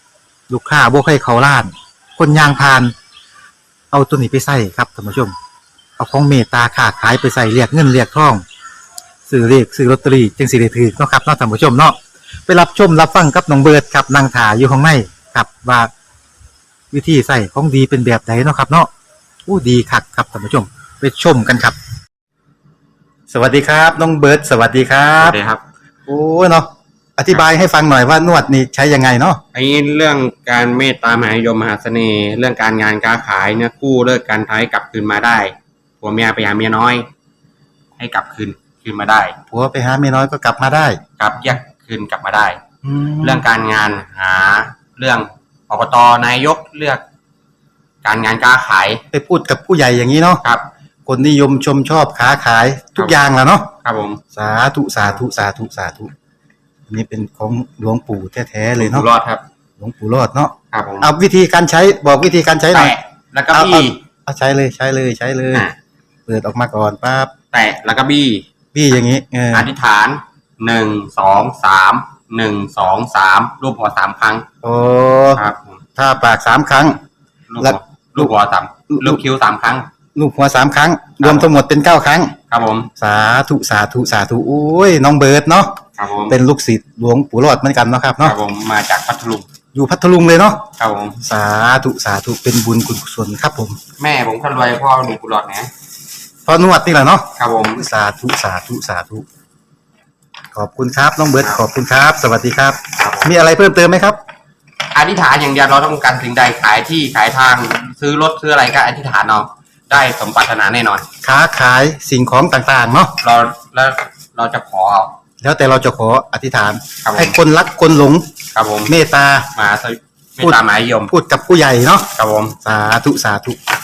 ลูกค้าบ่ให้เขาล้าน คนยางพาน เอาตัวนี้ไปใส่ครับท่านผู้ชม เอาของเมตตาค้าขายไปใส่เรียกเงินเรียกทองซื้อเรียกซื้อลอตเตอรี่จึงสิได้ถือเนาะครับเนาะท่านผู้ชมเนาะไปรับชมรับฟังกับน้องเบิร์ดครับนางถาอยู่ข้างในครับว่าวิธีใส่ของดีเป็นแบบไหนเนาะครับเนาะอู้ดีคักครับท่านผู้ชม ไปชมกันครับ สวัสดีครับ น้องเบิร์ดสวัสดีครัครับบสวัสดีครับ โอ้เนาะ อธิบายให้ฟังหน่อยว่านวดนี่ใช้ยังไงเนาะไอ้เรื่องการเมตตามหานิยมมหาเสน่ห์เรื่องการงานการขายเนี่ยกู้เลิกการท้ายกลับคืนมาได้ผัวเมียไปหาเมียน้อย ให้กลับคืนคืนมาได้ผัวไปหาเมียน้อยก็กลับมาได้กลับแยกคืนกลับมาได้มเรื่องการงานหาเรื่องอบตนายกเลือก การงานการขายไปพูดกับผู้ใหญ่อย่างนี้เนาะครับ คนนิยมชมชอบค้าขายทุกอย่างแหล้วเนาะครับผม สาธุสาธุสาธุสาธุ อันนี้เป็นของหลวงปู่แท้ๆเลยอยู่เนาะ รอดครับหลวงปู่รอดเนาะ ครับผมเอาวิธีการใช้บอกวิธีการใช้หน่อย แตะแล้วก็เอาบี้ เอาใช้เลยใช้เลยใช้เลย อะ เปิดออกมาก่อนปั๊บแตะแล้วก็บี้พี่อย่างนี้เอออธิษฐานหนึ่งสองสามหนึ่งสองสามรูปหัวสามครั้งโอ้ครับผมถ้าปากสามครั้งลูกแล้หัววลูกหัวสามลูกคิ้วสามครั้ง ลูกหัวสามครั้ง รวมทั้งหมดเป็นเก้าครั้ง ครับผม สาธุสาธุสาธุโอ้ยน้องเบิร์ดเนาะ ครับผมเป็นลูกศิษย์หลวงปู่รอดเหมือนกันเนาะครับครัเนาะบผมมาจากพัทลุงอยู่พัทลุงเลยเนาะครับผมสาธุสาธุเป็นบุญคุณกุศลครับผมแม่ผมคนรวยพ่อหนุ่มกุหลาบนะพอนวดนี่แหละเนาะครับผมสาธุสาธุสาธุขอบคุณครับน้องเบิร์ดขอบคุณครับ สวัสดีครับ ครับผมมีอะไรเพิ่มเติมไหมครับ อธิษฐานอย่างเดียวเราต้องการสิ่งใดขายที่ขายทางซื้อรถซื้ออะไรก็อธิษฐานเอาได้สมปรารถนาแน่นอน ค้าขายสิ่งของต่างๆเนาะเราแล้วเราจะขอเอา แล้วแต่เราจะขออธิษฐาน ครับผม ให้คนรักคนหลงครับผมเมตตา มาสวิไม่ตามหมายยมพูดกับผู้ใหญ่เนาะครับผมสาธุสาธุ